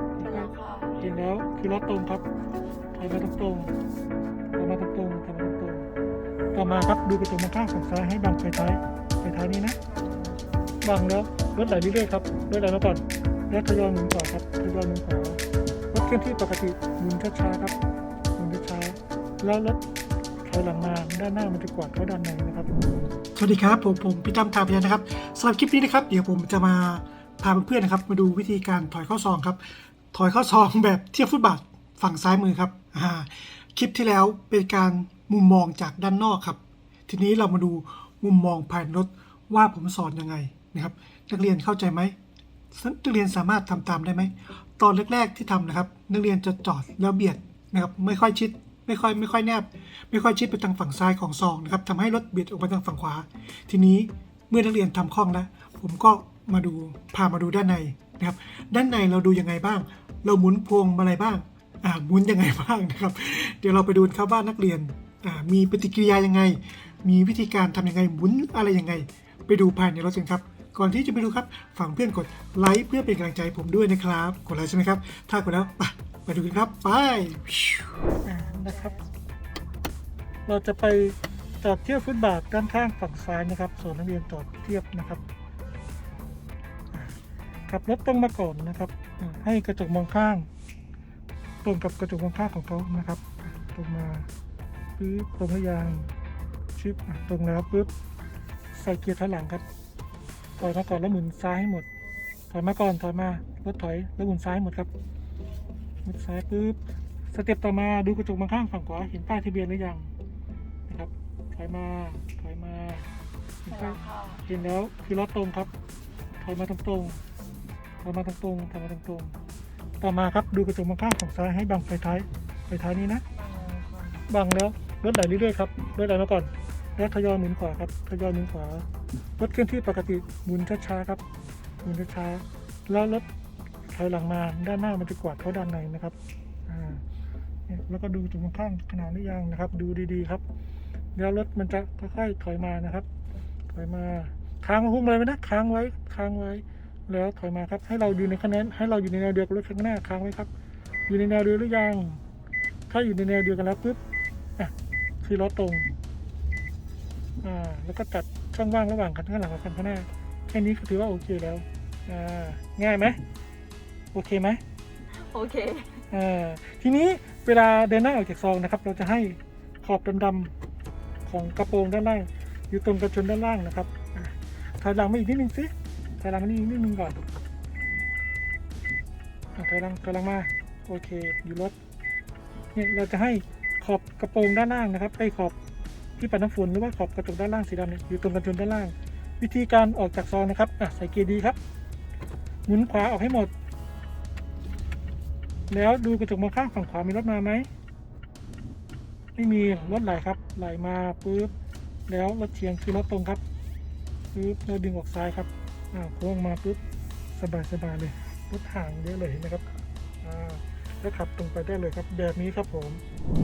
ห็นแล้วคือรถตรงครับถอยมาตรงตรงถอยมาตรงตรงถอยมาตรงตรงต่อมาครับดูกระจกมองข้างฝั่งซ้ายให้บังไฟท้ายไฟท้ายนี้นะบังแล้วรถไหลเรื่อยๆครับรถไหลมาก่อนแล้วทยอยหมุนขวาครับทยอยหมุนขวารถเคลื่อนที่ปกติหมุนช้าๆครับหมุนช้าๆแล้วรถถอยหลังมาด้านหน้ามันจะกวาดเข้าด้านในนะครับ สวัสดีครับ ผมผมพี่ตั้มตาพยานนะครับสำหรับคลิปนี้นะครับ เดี๋ยวผมจะมาพาเพื่อนๆนะครับ มาดูวิธีการถอยเข้าซองครับ ถอยเข้าซองแบบเทียบฟุตบาทฝั่งซ้ายมือครับอ่าคลิปที่แล้วเป็นการมุมมองจากด้านนอกครับ ทีนี้เรามาดูมุมมองภายในรถว่าผมสอนยังไงนะครับ นักเรียนเข้าใจไหมนักเรียนสามารถทำตามได้ไหมตอนแรกๆที่ทำนะครับ นักเรียนจะจอดแล้วเบียดนะครับไม่ค่อยชิดไม่ค่อยไม่ค่อยแนบ ไม่ค่อยชิดไปทางฝั่งซ้ายของซองนะครับทำให้รถเบียดออกไปทางฝั่งขวา ทีนี้เมื่อนักเรียนทำคล่องแล้วผมก็มาดูพามาดูด้านใน นะครับ ด้านในเราดูยังไงบ้าง เราหมุนพวงมาลัยบ้างอ่าหมุนยังไงบ้างนะครับ เดี๋ยวเราไปดูครับว่านักเรียนอ่ามีปฏิกิริยายังไง มีวิธีการทำยังไงหมุนอะไรยังไง ไปดูภายในรถกันครับก่อนที่จะไปดูครับฝั่งเพื่อนกดไลค์เพื่อเป็นกำลังใจผมด้วยนะครับกดไลค์ใช่ไหมครับ ถ้ากดแล้วไปไปดูกันครับไปนะครับ เราจะไปจอดเทียบฟุตบาทด้านข้างฝั่งซ้ายนะครับส่วนนักเรียนจอดเทียบนะครับ ขับรถตรงมาก่อนนะครับอ่าให้กระจกมองข้าง ตรงกับกระจกมองข้างของเขานะครับอ่าตรงมาปึ๊บตรงหรือยังชึบอะตรงแล้วปึ๊บใส่เกียร์ถอยหลังครับถอยมาก่อนแล้วหมุนซ้ายให้หมด ถอยมาก่อนถอยมารถถอยแล้วหมุนซ้ายหมดครับหมุนซ้ายปึ๊บสเต็ปต่อมาดูกระจกมองข้างฝั่งขวาเห็นป้ายทะเบียนหรือยังนะครับถอยมาถอยมาเห็นป้ายเห็นแล้วคือรถตรงครับถอยมาตรงตรงๆ ถอยมาตรงตรงๆถอยมาตรงตรงๆต่อมาครับดูกระจกมองข้างฝั่งซ้ายให้บังไฟท้ายไฟท้ายนี้นะ บังแล้วรถไหลเรื่อยๆครับรถไหลมาก่อน แล้วทยอยหมุนขวาครับทยอยหมุนขวารถเคลื่อนที่ปกติหมุนช้าๆครับหมุนช้าๆแล้วรถถอยหลังมาด้านหน้ามันจะกวาดเข้าด้านในนะครับอ่าแล้วก็ดูจุดข้างขนาดหรือยังนะครับ ดูดีๆครับ แล้วรถมันจะค่อยๆถอยมานะครับ ถอยมาค้างหุ้มเลยไหมนะค้างไว้ค้างไว้ แล้วถอยมาครับ ให้เราอยู่ในคะแนนให้เราอยู่ในแนวเดียวกับรถข้างหน้าค้างไว้ครับ อยู่ในแนวเดียวหรือยัง ถ้าอยู่ในแนวเดียวกันแล้วปุ๊บอะคือรถตรงอ่าแล้วก็ตัดช่องว่างระหว่างคันข้างหลังกับคันข้างหน้าแค่นี้ก็ถือว่าโอเคแล้วอ่าง่ายไหมโอเคไหมโอเคอ่าทีนี้เวลาเดินหน้าออกจากซองนะครับ เราจะให้ขอบดำๆของกระโปรงด้านล่าง อยู่ตรงกระชนด้านล่างนะครับอะถอยหลังมาอีกนิดนึงสิ ถอยหลังมาอีกนิดนึงก่อนอะถอยหลังถอยหลังมา โอเค อยู่รถ เนี่ย เราจะให้ขอบกระโปรงด้านล่างนะครับไอ้ขอบที่ปัดน้ำฝนหรือว่าขอบกระจกด้านล่างสีดำเนี่ยอยู่ตรงกระชนด้านล่าง วิธีการออกจากซองนะครับ อะ ใส่เกียร์ดีครับ หมุนขวาออกให้หมด แล้วดูกระจกมองข้างฝั่งขวามีรถมาไหม ไม่มี รถไหลครับ ไหลมาปุ๊บ แล้วรถเฉียงคือรถตรงครับปุ๊บเราดึงออกซ้ายครับ อ่าโค้งมาปุ๊บสบายสบายเลยรถห่างเยอะเลยเห็นไหมครับอ่าแล้วขับตรงไปได้เลยครับ แบบนี้ครับผม